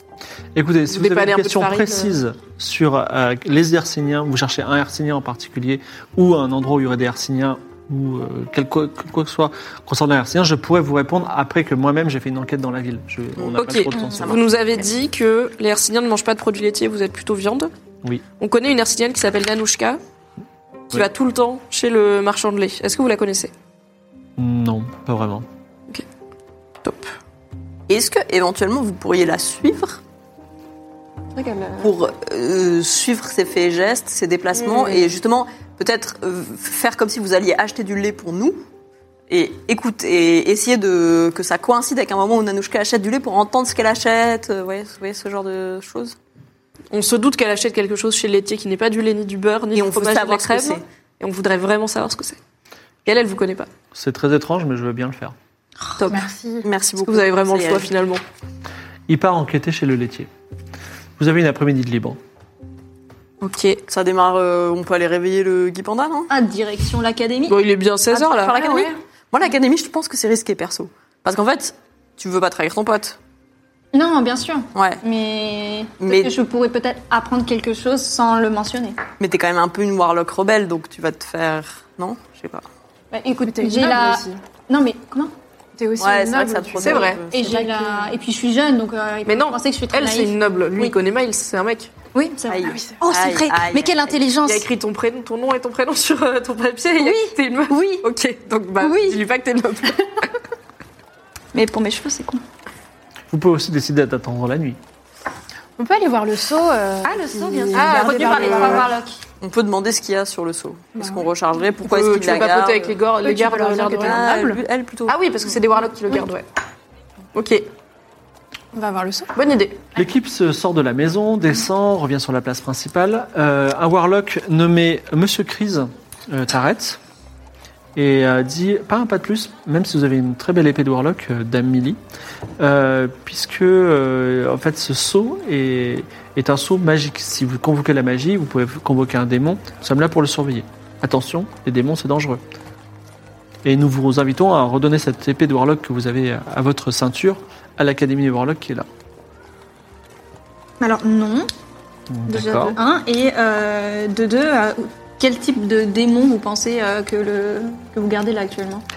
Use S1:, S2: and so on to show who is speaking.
S1: Écoutez, si vous, avez
S2: dépannez
S1: une
S2: un peu de
S1: question
S2: farine,
S1: précise sur euh, les Hercyniens, vous cherchez un Hercynien en particulier, ou un endroit où il y aurait des Hercyniens, ou euh, quel- quoi, quoi que ce soit concernant les Hercyniens, je pourrais vous répondre après que moi-même j'ai fait une enquête dans la ville. Je- on n'a
S2: Ok,
S1: pas trop de temps. sur
S2: vous
S1: ça.
S2: nous avez dit que les Hercyniens ne mangent pas de produits laitiers, vous êtes plutôt viande.
S1: Oui.
S2: On connaît une Hercynienne qui s'appelle Nanouchka, qui
S1: Oui.
S2: va tout le temps chez le marchand de lait. Est-ce que vous la connaissez
S1: Non, pas vraiment.
S2: Top.
S3: Est-ce que éventuellement vous pourriez la suivre pour euh, suivre ses faits et gestes, ses déplacements
S2: Mmh.
S3: et justement peut-être euh, faire comme si vous alliez acheter du lait pour nous et écoute et essayer de que ça coïncide avec un moment où Nanouchka achète du lait pour entendre ce qu'elle achète, euh, vous voyez, vous voyez ce genre de choses.
S2: On se doute qu'elle achète quelque chose chez le laitier qui n'est pas du lait, ni du beurre, ni
S3: Et
S2: du
S3: on veut
S2: fromage, ni de la
S3: savoir ce que
S2: crème. Et on voudrait vraiment savoir ce que c'est. Et elle, elle vous connaît pas.
S1: C'est très étrange, mais je veux bien le faire.
S2: Top.
S4: Merci.
S3: Merci
S2: Oh, Est-ce que
S3: beaucoup.
S2: vous avez vraiment le
S3: C'est- euh,
S2: choix finalement
S1: Il part enquêter chez le laitier. Vous avez une après-midi de libre.
S2: Ok.
S3: Ça démarre euh, on peut aller réveiller le Guy Panda, non
S5: Ah, direction l'académie.
S2: Bon, il est bien
S3: Ah, tu
S2: 16h
S3: préfères
S2: là.
S3: l'académie Moi l'académie, je pense que c'est risqué perso parce qu'en fait, tu veux pas trahir ton pote.
S5: Non, bien sûr.
S3: Ouais.
S5: Mais, peut-être
S3: Mais-
S5: que je pourrais peut-être apprendre quelque chose sans le mentionner.
S3: Mais t'es quand même un peu une warlock rebelle, donc tu vas te faire. Non Je sais pas.
S5: Bah,
S4: Mais
S5: écoute,
S4: t'es une
S5: j'ai
S4: noble
S5: la.
S4: aussi.
S5: Non mais comment
S4: T'es aussi
S3: Ouais,
S4: une
S3: c'est vrai
S4: noble,
S3: que ça te
S4: tu
S3: protège.
S2: C'est
S4: sais.
S2: vrai.
S5: Et j'ai la. Et puis je suis jeune, donc. euh, il
S2: Mais
S5: peut
S2: non,
S5: penser que je suis très
S2: Elle, c'est
S5: naïf.
S2: une noble. Lui,
S5: Oui.
S2: il connaît Miles, c'est un mec.
S5: Oui, c'est vrai.
S3: Aïe.
S5: Ah oui, c'est- Oh, c'est
S3: Aïe,
S5: vrai.
S3: aïe,
S5: mais quelle intelligence
S2: Il a écrit ton, prénom, ton nom et ton prénom sur euh, ton papier. Oui. Il a dit que t'es une meuf.
S5: Oui.
S2: Ok, donc bah,
S5: Oui.
S2: dis-lui pas que t'es noble.
S5: Mais pour mes cheveux, c'est con.
S1: Vous pouvez aussi décider d'attendre la nuit.
S4: On peut aller voir le seau. euh,
S5: Ah, le saut, bien sûr.
S2: Ah,
S4: gardé
S2: retenu par les
S4: le-
S2: trois
S5: warlocks.
S3: On peut demander ce qu'il y a sur le seau. Est-ce
S4: Bah
S3: qu'on rechargerait Pourquoi
S2: Tu
S3: est-ce
S2: peux
S3: qu'il la
S2: papoter
S3: garde
S2: avec les, gor- les
S4: tu
S2: gardes
S4: peux leur
S2: le
S4: dire
S2: garde.
S4: de-
S3: Ah,
S4: Convenable.
S3: elle, elle plutôt.
S2: Ah oui, parce que c'est des warlocks qui le gardent, ouais. Ok,
S4: On va voir le saut.
S2: bonne idée.
S1: L'équipe se sort de la maison, descend, revient sur la place principale. Euh, un warlock nommé Monsieur Crise euh, t'arrête et euh, dit pas un pas de plus, même si vous avez une très belle épée de warlock, euh, Dame Millie, euh, puisque euh, en fait ce sceau est, est un sceau magique. Si vous convoquez la magie, vous pouvez convoquer un démon. Nous sommes là pour le surveiller. Attention, les démons c'est dangereux. Et nous vous invitons à redonner cette épée de warlock que vous avez à votre ceinture à l'Académie des Warlocks qui est là.
S5: Alors, non, déjà
S1: D'accord.
S5: de 1. Et euh, de 2, quel type de démon vous pensez euh, que, le, que vous gardez là actuellement